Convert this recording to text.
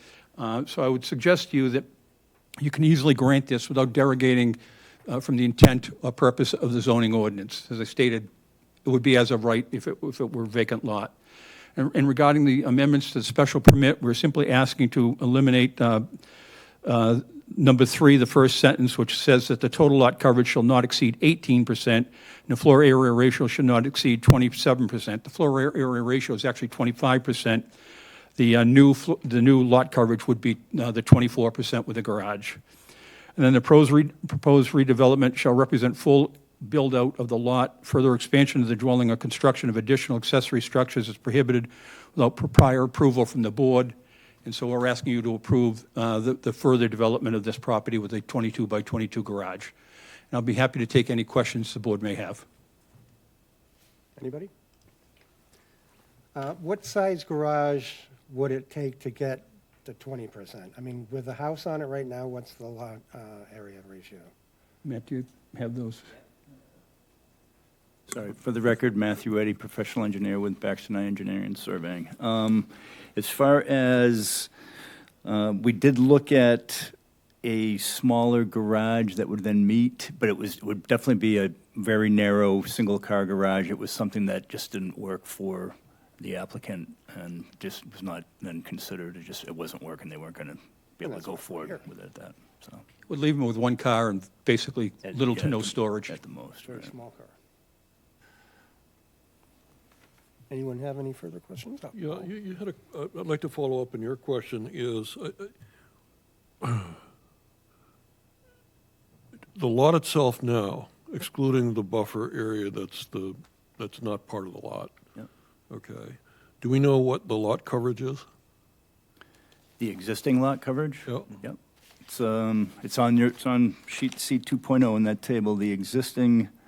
Uh, So I would suggest to you that you can easily grant this without derogating uh, from the intent or purpose of the zoning ordinance. As I stated, it would be as of right if it, if it were vacant lot. And and regarding the amendments to the special permit, we're simply asking to eliminate uh, uh, number three, the first sentence, which says that the total lot coverage shall not exceed 18%, and the floor area ratio should not exceed 27%. The floor area ratio is actually 25%. The uh, new, fl- the new lot coverage would be uh, the 24% with the garage. And then the pros- re- proposed redevelopment shall represent full build-out of the lot. Further expansion of the dwelling or construction of additional accessory structures is prohibited without prior approval from the board. And so we're asking you to approve uh, the the further development of this property with a 22 by 22 garage. And I'll be happy to take any questions the board may have. Anybody? Uh, What size garage would it take to get to 20%? I mean, with the house on it right now, what's the lot uh, area ratio? Matt, do you have those? Sorry, for the record, Matthew Eddy, professional engineer with Baxter Knight Engineering and Surveying. Um, As far as, uh, we did look at a smaller garage that would then meet, but it was, it would definitely be a very narrow, single-car garage. It was something that just didn't work for the applicant and just was not then considered, it just, it wasn't working, they weren't gonna be able to go forward with it at that, so. We'll leave them with one car and basically little to Yeah, no at the- storage. At the most, Very right. small car. Anyone have any further questions? Oh, Yeah, Paul. you, you had a, uh, I'd like to follow up on your question is, uh, uh, the lot itself now, excluding the buffer area that's the, that's not part of the lot, Yep. okay? Do we know what the lot coverage is? The existing lot coverage? Yep. Yep. It's, um, it's on your, it's on sheet C 2.0 in that table. The existing